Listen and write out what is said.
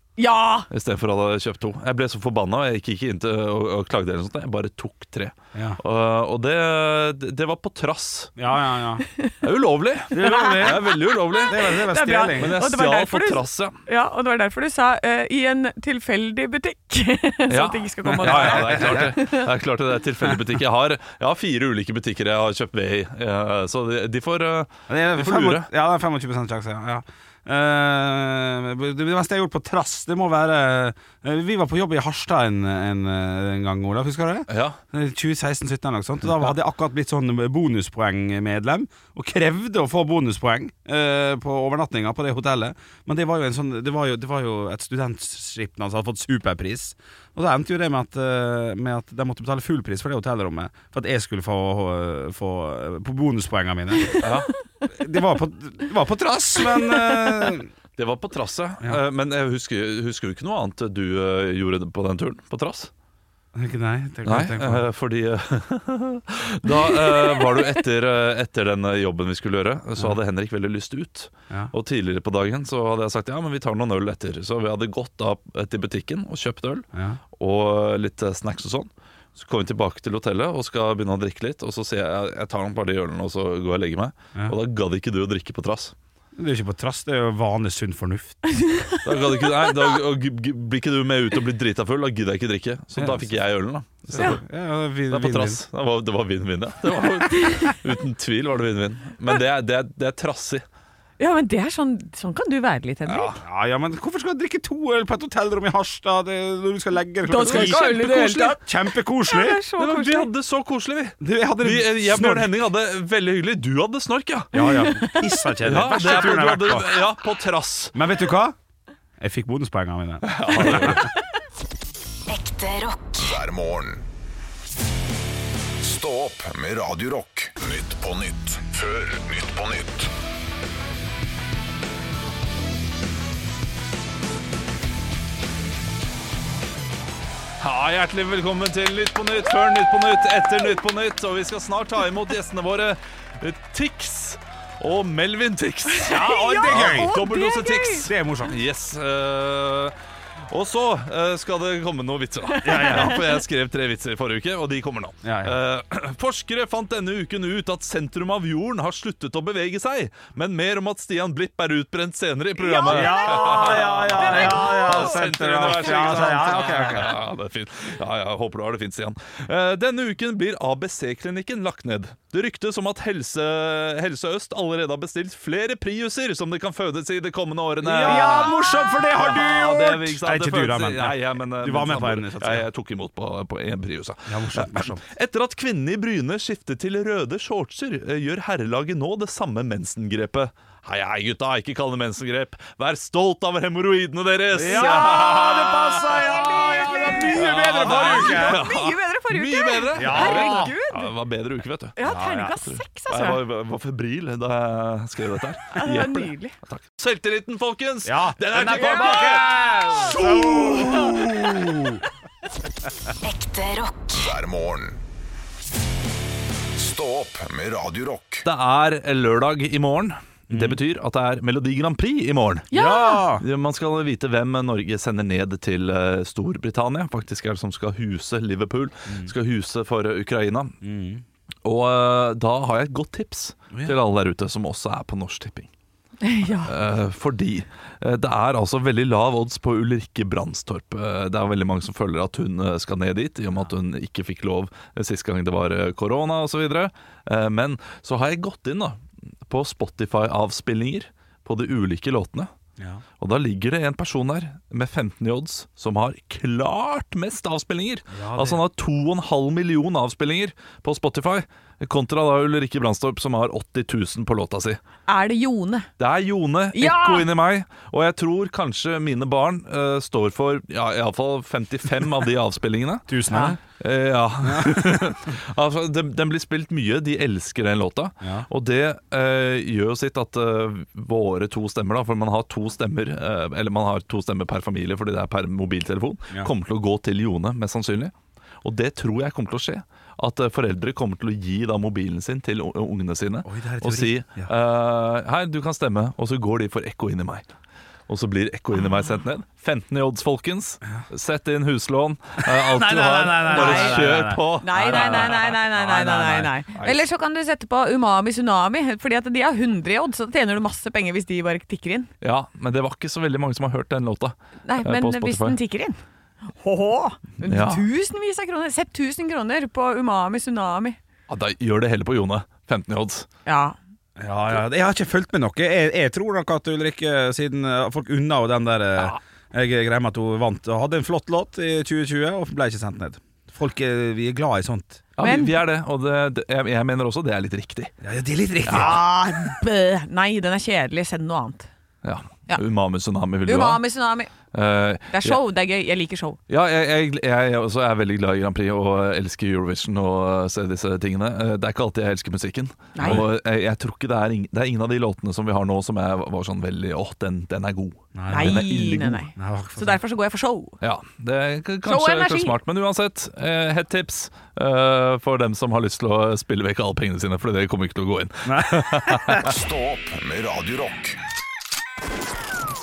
Ja! istedenfor å ha kjøpt to. Jeg ble så forbanna, og jeg gikk ikke inn til og, og klagde eller noe sånt. Jeg bare tok tre. Ja. Og- og det, det var på trass. Ja, ja, ja. Det er ulovlig. Det er Det ulovlig. er veldig ulovlig. Det er, det er Det er bra. stjeling. Men jeg Og det var stjal derfor på du- trass, ja. Ja, og det var derfor du sa eh, 'i en tilfeldig butikk', så Ja. at ting skal komme og Ja, dra. ja, det er klart det. Det er klart det, det er tilfeldig butikk. Jeg har, jeg har fire ulike butikker jeg har kjøpt ved i, eh, så de, de får eh, Ja, Det er Vi får lure. 25 Ja, det er 25 sjanse. Ja. Eh, det meste jeg har gjort på trass, det må være eh, Vi var på jobb i Harstad en, en, en gang, Olav. Husker du det? Ja. 2016-2017 eller noe sånt. Og Da hadde jeg akkurat blitt sånn bonuspoengmedlem, og krevde å få bonuspoeng eh, på overnattinga på det hotellet. Men det var jo, en sånn, det var jo, det var jo et studentskipnad som hadde fått superpris. Og da endte jo det med at, eh, med at de måtte betale full pris for det hotellrommet for at jeg skulle få, få eh, på bonuspoengene mine. Det var på, det var på trass, men eh, Det var på trass, ja. Ja. Eh, Men jeg husker, husker du ikke noe annet du eh, gjorde på den turen? På trass? ikke Nei, tenk, Nei, tenk på det. eh, fordi eh, Da eh, var du etter, eh, etter den eh, jobben vi skulle gjøre, så hadde Henrik veldig lyst ut. Ja. Og tidligere på dagen så hadde jeg sagt ja, men vi tar noen øl etter. Så vi hadde gått da til butikken og kjøpt øl Ja. og litt eh, snacks og sånn. Så kommer vi tilbake til hotellet og skal begynne å drikke litt. Og så sier jeg jeg tar noen par de ølene og så går jeg og legger meg. Ja. Og da gadd ikke du å drikke på trass. Det er jo ikke på trass, det er jo vanlig sunn fornuft. Da, gadd ikke, nei, da og g- g- blir ikke du med ut og blir drita full. Da gidder jeg ikke drikke. Så da fikk jeg ølen, da. Ja. Ja, Det er vin- på vin- trass. Det var, det var vinn-vinn, ja. Det var, uten tvil var det vinn-vinn. Men det er, det, er, det er trassig. Ja, men det er sånn, sånn kan du være litt, Henrik. vin. Ja, ja, men hvorfor skal du drikke to øl på et hotellrom i Harstad det, når du skal legge deg Da skal du ikke ha øl i det hele tatt. Kjempekoselig! Det er så Det var, vi koselig. hadde det så koselig, vi. Du, eh, Jeg hadde vi eh, en jeg, Bjørn snork. Henning hadde det veldig hyggelig. Du hadde snork, ja. Ja, ja. Pissa kjedelig. Ja, det Verste er, turen du jeg har hadde, vært på. ja på trass. Men vet du hva? Jeg fikk bonuspoengene mine. Ekte rock. hver morgen. Stå opp med Radio Rock. Nytt på nytt. Før Nytt på nytt. Ja, Hjertelig velkommen til Nytt på Nytt før Nytt på Nytt etter Nytt på Nytt. Og vi skal snart ta imot gjestene våre Tix og Melvin Tix. Ja, og det er gøy. Dobbeldose det er gøy. Tix. Det er morsomt. Yes. eh, og så eh, skal det komme noen vitser. da. Ja, for jeg skrev tre vitser i forrige uke, og de kommer nå. Ja, Eh, forskere fant denne uken ut at sentrum av jorden har sluttet å bevege seg. Men mer om at Stian Blipp er utbrent senere i programmet. Ja, ja, ja, ja, ja. Senter, ja, Senteruniverset, ja, ikke sant? ja, ok, ok. Ja, det er fint. Ja, ja, håper du har det fint, Stian. Eh, Denne uken blir ABC-klinikken lagt ned. Det ryktes om at Helse, Helse Øst allerede har bestilt flere priuser som det kan fødes i de kommende årene. Ja, morsomt, for det har du Ja, gjort! det er ikke sant, det Nei, ikke du, da, føles- men- Nei, jeg, men, eh, Du var men med på sammen- en, satser Ja, jeg. jeg tok imot på, på en Prius. ja. Ja, morsomt, morsomt. Etter at kvinnen i Bryne skiftet til røde shortser, eh, gjør herrelaget nå det samme mensengrepet. Hei, hei, gutta, ikke kall det mensengrep. Vær stolt av hemoroidene deres! Ja, det passa! Ja, ja, det var mye bedre forrige uke! Mye bedre forrige uke! Mye bedre! Ja. Herregud. Ja, det var bedre uke, vet du. Ja, terningkast seks, Jeg altså. var, var- var febril da jeg skrev dette her. Det var Hjelper det? nydelig. Takk. Selvtilliten, folkens! Ja, Den er tilbake! Ekte rock. Hver morgen. Stå opp med Radio Rock. Det er lørdag i morgen. Det betyr at det er Melodi Grand Prix i morgen. Ja! Man skal vite hvem Norge sender ned til eh, Storbritannia, faktisk er det som skal huse Liverpool, skal huse for eh, Ukraina. Og eh, da har jeg et godt tips til alle der ute som også er på Norsk Tipping. Ja. Eh, fordi eh, det er altså veldig lav odds på Ulrikke Brandstorp. Eh, det er veldig mange som føler at hun eh, skal ned dit, i og med at hun ikke fikk lov eh, sist gang det var eh, korona osv. Uh, men så har jeg gått inn da på Spotify-avspillinger på de ulike låtene. Ja. Og da ligger det en person der med 15 i odds som har klart mest avspillinger. Ja, det- Altså han har 2,5 million avspillinger på Spotify. Kontra da Ulrikke Brandstorp, som har 80 000 på låta si. Er det Jone? Det er Jone, Ja! ekko inni meg. Og jeg tror kanskje mine barn eh, står for ja, iallfall 55 av de avspillingene. Tusen her. Eh, ja. altså, den, den blir spilt mye, de elsker den låta. Ja. Og det eh, gjør jo sitt at eh, våre to stemmer, da, for man har to stemmer eh, Eller man har to stemmer per familie fordi det er per mobiltelefon, Ja. kommer til å gå til Jone, mest sannsynlig. Og det tror jeg kommer til å skje. At eh, foreldre kommer til å gi da mobilen sin til u- ungene sine Oi, det er og si teori. Ja. eh, Her, du kan stemme. Og så går de for ekko inn i meg. Og så blir ekko inn i meg sendt ned. 15 i odds, folkens. Sett inn huslån. eh, alt Nei, du nei, har. nei, nei, nei, Bare nei, nei, kjør nei. på. Nei, nei, nei, nei, nei, nei, nei, nei, nei, nei. Eller så kan du sette på Umami Tsunami, Fordi at de har 100 i odds, så tjener du masse penger hvis de bare tikker inn. Ja, Men det var ikke så veldig mange som har hørt den låta. Nei, Eh, men på Spotify. hvis den tikker inn. Håhå! Ja. Tusenvis av kroner. Sett 1000 kroner på Umami Tsunami. Ja, da gjør det heller på Jone. 15 i odds. Ja. Ja, ja, jeg har ikke fulgt med noe. Jeg, jeg tror nok at Ulrikke, siden eh, folk unna og den der eh, Jeg greier meg at hun vant. Og hadde en flott låt i 2020 og ble ikke sendt ned. Folk eh, vi er glad i sånt. Ja, Men- vi, vi er det, og det, det, jeg, jeg mener også det er litt riktig. Ja, det er litt riktig. Bø. Nei, den er kjedelig. Send noe annet. Ja. Ja. Umami Tsunami vil du ha. Umami Tsunami. Eh, Det er show. Det er gøy. Jeg liker show. Ja, jeg, jeg, jeg også er veldig glad i Grand Prix og elsker Eurovision og ser disse tingene. Eh, Det er ikke alltid jeg elsker musikken. Nei. Og jeg, jeg tror ikke det er, ing- det er ingen av de låtene som vi har nå som jeg var sånn veldig Åh, den, den er god. Nei, Den er ille nei, god. nei. Nei, jeg har ikke Så fått- derfor så går jeg for show. Ja, det er k- Show kanskje og ikke energi. så smart, men uansett. Eh, Hett tips eh, for dem som har lyst til å spille vekk alle pengene sine, for det kommer ikke til å gå inn. Stå opp med Radio Rock.